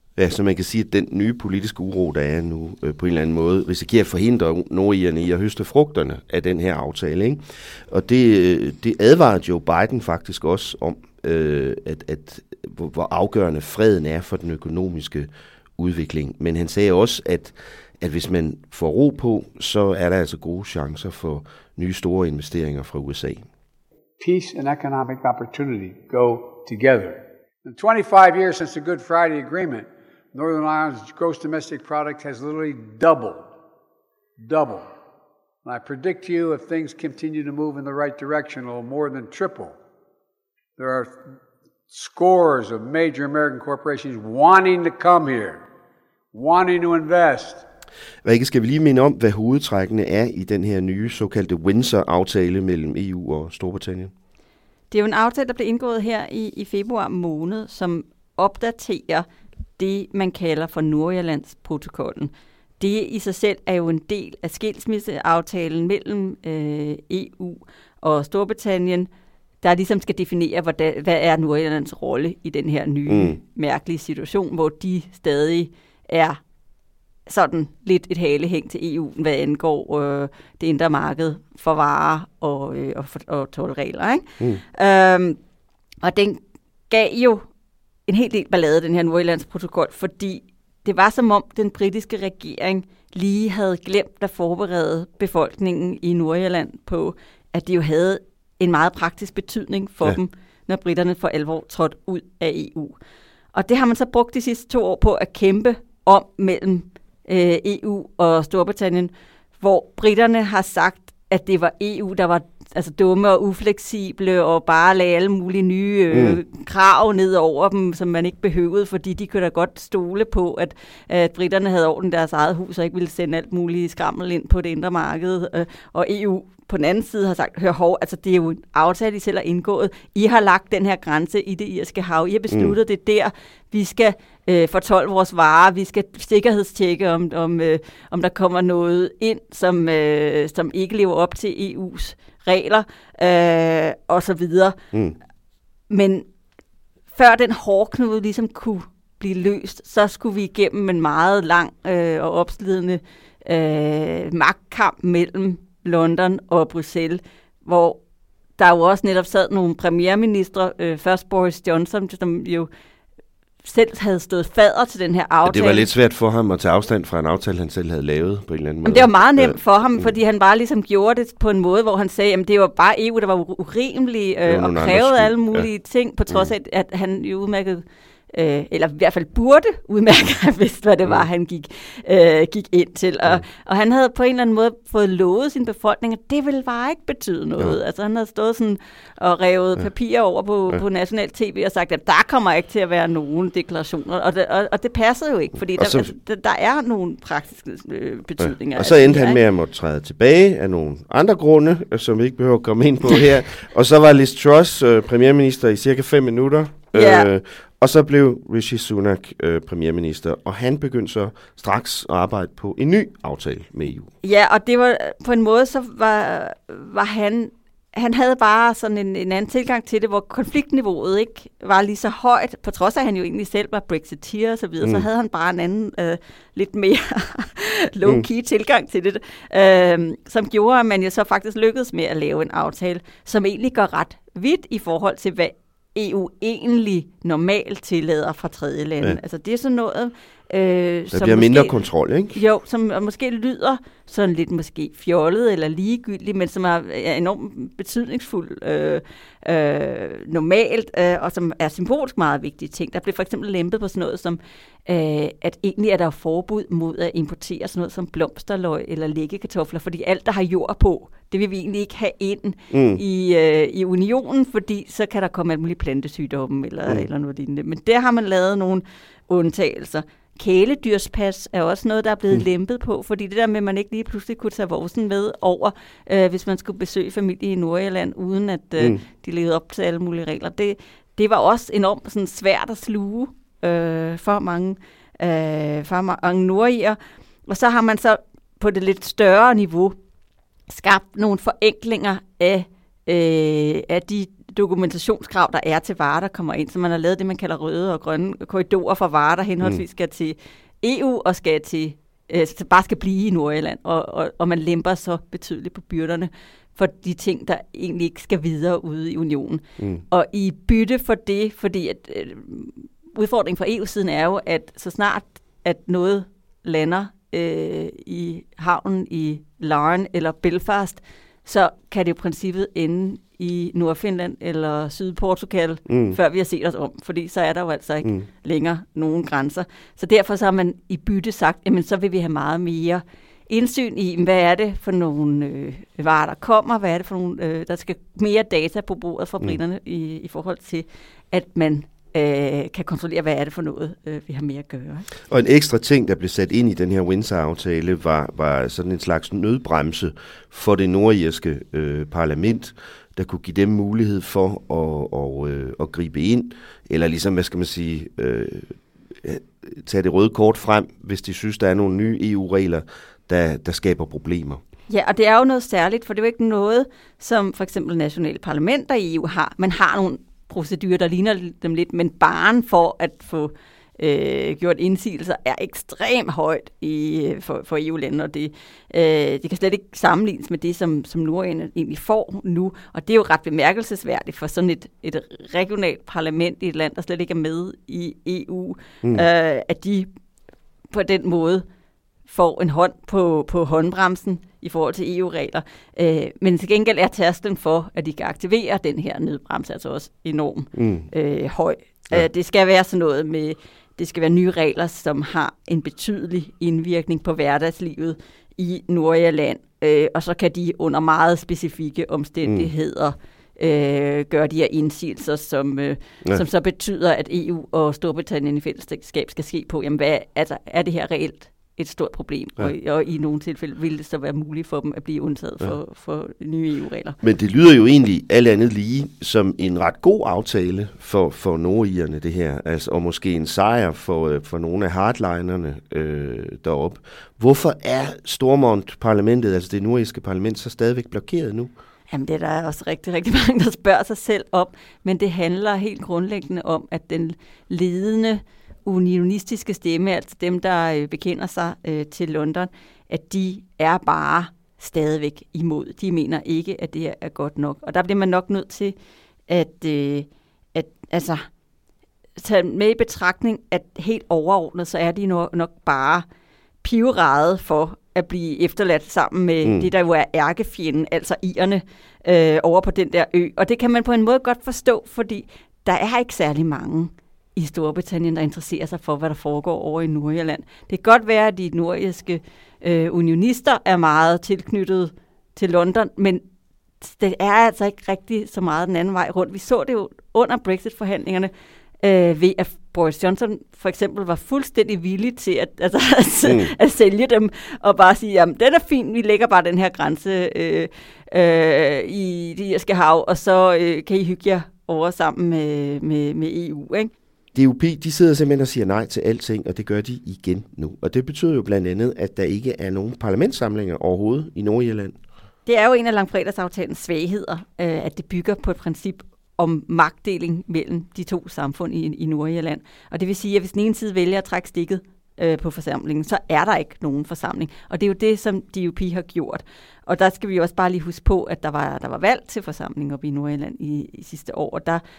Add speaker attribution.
Speaker 1: Ja, så man kan sige, at den nye politiske uro, der er nu, øh, på en eller anden måde, risikerer at forhindre nordierne i at høste frugterne af den her aftale. Ikke? Og det, øh, det advarede Joe Biden faktisk også om, øh, at, at hvor, hvor afgørende freden er for den økonomiske udvikling. Men han sagde også, at, at hvis man får ro på, så er der altså gode chancer for nye store investeringer fra USA.
Speaker 2: Peace and economic opportunity go together. In 25 years since the Good Friday Agreement, Northern Ireland's gross domestic product has literally doubled. Doubled. And I predict to you, if things continue to move in the right direction, it'll more than triple. There are scores of major American corporations wanting to come here, wanting to invest.
Speaker 1: Rikke, skal vi lige minde om, hvad hovedtrækkene er i den her nye såkaldte Windsor-aftale mellem EU og Storbritannien?
Speaker 3: Det er jo en aftale, der blev indgået her i, i februar måned, som opdaterer det, man kalder for Nordjyllandsprotokollen. Det i sig selv er jo en del af skilsmisseaftalen mellem øh, EU og Storbritannien, der ligesom skal definere, hvad, hvad er Nordjyllands rolle i den her nye, mm. mærkelige situation, hvor de stadig er sådan lidt et halehæng til EU, hvad angår øh, det indre marked for varer og, øh, og, og tålregler. Ikke? Mm. Øhm, og den gav jo en helt del ballade, den her Nordjyllands protokol, fordi det var som om den britiske regering lige havde glemt at forberede befolkningen i Nordjylland på, at det jo havde en meget praktisk betydning for ja. dem, når britterne for alvor trådte ud af EU. Og det har man så brugt de sidste to år på at kæmpe om mellem øh, EU og Storbritannien, hvor britterne har sagt, at det var EU, der var altså dumme og ufleksible, og bare lagde alle mulige nye øh, mm. krav ned over dem, som man ikke behøvede, fordi de kunne da godt stole på, at, at britterne havde orden deres eget hus, og ikke ville sende alt muligt skrammel ind på det indre marked. Øh, og EU på den anden side har sagt, hør hov, altså det er jo en aftale, I selv har indgået. I har lagt den her grænse i det irske hav. I har besluttet mm. det der. Vi skal øh, fortolke vores varer. Vi skal sikkerhedstjekke, om, om, øh, om der kommer noget ind, som, øh, som ikke lever op til EU's regler øh, og så videre. Mm. Men før den hårdknude ligesom kunne blive løst, så skulle vi igennem en meget lang øh, og opslidende øh, magtkamp mellem London og Bruxelles, hvor der jo også netop sad nogle premierministre, øh, først Boris Johnson, som jo selv havde stået fader til den her aftale.
Speaker 1: Ja, det var lidt svært for ham at tage afstand fra en aftale, han selv havde lavet på en eller anden måde.
Speaker 3: Men det var meget nemt for ham, fordi han bare ligesom gjorde det på en måde, hvor han sagde, at det var bare EU, der var urimelig øh, og krævede alle mulige ja. ting, på trods af, at han jo udmærket øh, eller i hvert fald burde udmærke have vidst, hvad det var, mm. han gik, øh, gik ind til. Og, mm. og han havde på en eller anden måde fået lovet sin befolkning, at det ville bare ikke betyde noget. Ja. Altså han havde stået sådan og revet ja. papirer over på, ja. på national tv og sagt, at der kommer ikke til at være nogen deklarationer. Og det, og, og det passede jo ikke, fordi der, så, altså, der, der er nogle praktiske øh, betydninger.
Speaker 1: Ja. Og så endte han med at måtte træde tilbage af nogle andre grunde, som vi ikke behøver at komme ind på her. og så var Liz Truss øh, premierminister i cirka fem minutter. Øh, og så blev Rishi Sunak øh, premierminister, og han begyndte så straks at arbejde på en ny aftale med EU.
Speaker 3: Ja, og det var på en måde, så var, var han han havde bare sådan en, en anden tilgang til det, hvor konfliktniveauet ikke var lige så højt, på trods af, at han jo egentlig selv var Brexiteer og så videre, mm. så havde han bare en anden, øh, lidt mere low-key mm. tilgang til det, øh, som gjorde, at man jo så faktisk lykkedes med at lave en aftale, som egentlig går ret vidt i forhold til, hvad EU egentlig normalt tillader fra tredje lande. Ja. Altså det er sådan noget,
Speaker 1: Øh, der som bliver mindre måske, kontrol, ikke?
Speaker 3: Jo, som måske lyder sådan lidt måske fjollet eller ligegyldigt, men som er, er enormt betydningsfuld øh, øh, normalt, øh, og som er symbolsk meget vigtige ting. Der blev for eksempel lempet på sådan noget som, øh, at egentlig er der forbud mod at importere sådan noget som blomsterløg eller læggekartofler, fordi alt, der har jord på, det vil vi egentlig ikke have ind mm. i, øh, i unionen, fordi så kan der komme alt muligt plantesygdomme eller, mm. eller noget lignende. Men der har man lavet nogle undtagelser. Kæledyrspas er også noget, der er blevet mm. lempet på, fordi det der med, at man ikke lige pludselig kunne tage vorsen med over, øh, hvis man skulle besøge familie i Nordjylland, uden at øh, mm. de levede op til alle mulige regler. Det, det var også enormt sådan, svært at sluge øh, for mange, øh, for mange nordier. Og så har man så på det lidt større niveau skabt nogle forenklinger af, øh, af de dokumentationskrav, der er til varer, der kommer ind. Så man har lavet det, man kalder røde og grønne korridorer for varer, der henholdsvis mm. skal til EU og skal til øh, bare skal blive i Nordjylland, og, og, og man lemper så betydeligt på byrderne for de ting, der egentlig ikke skal videre ude i unionen. Mm. Og i bytte for det, fordi at, øh, udfordringen fra EU-siden er jo, at så snart at noget lander øh, i havnen i Larne eller Belfast, så kan det i princippet ende i Nordfinland eller Sydportugal, mm. før vi har set os om, fordi så er der jo altså ikke mm. længere nogen grænser. Så derfor så har man i bytte sagt, jamen så vil vi have meget mere indsyn i, hvad er det for nogle øh, varer, der kommer, hvad er det for nogle, øh, der skal mere data på bordet fra mm. britterne mm. i, i forhold til, at man øh, kan kontrollere, hvad er det for noget, øh, vi har med at gøre.
Speaker 1: Og en ekstra ting, der blev sat ind i den her Windsor-aftale, var, var sådan en slags nødbremse for det nordirske øh, parlament, der kunne give dem mulighed for at, og, øh, at gribe ind, eller ligesom, hvad skal man sige, øh, tage det røde kort frem, hvis de synes, der er nogle nye EU-regler, der, der skaber problemer.
Speaker 3: Ja, og det er jo noget særligt, for det er jo ikke noget, som for eksempel nationale parlamenter i EU har. Man har nogle procedurer, der ligner dem lidt, men barn for at få øh, gjort indsigelser er ekstremt højt i, for, for EU-lande, og det, øh, det kan slet ikke sammenlignes med det, som, som Nordjylland egentlig får nu. Og det er jo ret bemærkelsesværdigt for sådan et, et regionalt parlament i et land, der slet ikke er med i EU, mm. øh, at de på den måde får en hånd på, på håndbremsen i forhold til EU-regler. Øh, men til gengæld er tærsklen for, at de kan aktivere den her nødbremse, altså også enormt mm. øh, høj. Ja. Øh, det skal være sådan noget med det skal være nye regler, som har en betydelig indvirkning på hverdagslivet i Nordjylland. øh, og så kan de under meget specifikke omstændigheder mm. øh, gøre de her indsigelser, som, øh, ja. som så betyder, at EU og Storbritannien i fællesskab skal ske på, jamen hvad, altså, er det her reelt et stort problem, ja. og, og i nogle tilfælde vil det så være muligt for dem at blive undtaget ja. for, for nye EU-regler.
Speaker 1: Men det lyder jo egentlig alt andet lige som en ret god aftale for, for nordirerne, det her, altså, og måske en sejr for, øh, for nogle af hardlinerne øh, deroppe. Hvorfor er Stormont-parlamentet, altså det nordiske parlament, så stadigvæk blokeret nu?
Speaker 3: Jamen, det er der også rigtig, rigtig mange, der spørger sig selv om, men det handler helt grundlæggende om, at den ledende unionistiske stemme, altså dem, der øh, bekender sig øh, til London, at de er bare stadigvæk imod. De mener ikke, at det er godt nok. Og der bliver man nok nødt til at, øh, at altså, tage med i betragtning, at helt overordnet, så er de nok, nok bare piverede for at blive efterladt sammen med mm. det, der jo er ærkefjenden, altså irerne, øh, over på den der ø. Og det kan man på en måde godt forstå, fordi der er ikke særlig mange i Storbritannien, der interesserer sig for, hvad der foregår over i Nordjylland. Det kan godt være, at de nordiske øh, unionister er meget tilknyttet til London, men det er altså ikke rigtig så meget den anden vej rundt. Vi så det jo under Brexit-forhandlingerne, øh, ved at Boris Johnson for eksempel var fuldstændig villig til at, altså, at, mm. at sælge dem, og bare sige, jamen den er fin, vi lægger bare den her grænse øh, øh, i det irske hav, og så øh, kan I hygge jer over sammen med, med, med EU, ikke?
Speaker 1: DUP, de sidder simpelthen og siger nej til alting, og det gør de igen nu. Og det betyder jo blandt andet, at der ikke er nogen parlamentssamlinger overhovedet i Nordjylland.
Speaker 3: Det er jo en af langfredagsaftalens svagheder, øh, at det bygger på et princip om magtdeling mellem de to samfund i, i Nordjylland. Og det vil sige, at hvis den ene side vælger at trække stikket øh, på forsamlingen, så er der ikke nogen forsamling. Og det er jo det, som DUP har gjort. Og der skal vi også bare lige huske på, at der var, der var valg til forsamlingen op i Nordjylland i, i sidste år, og der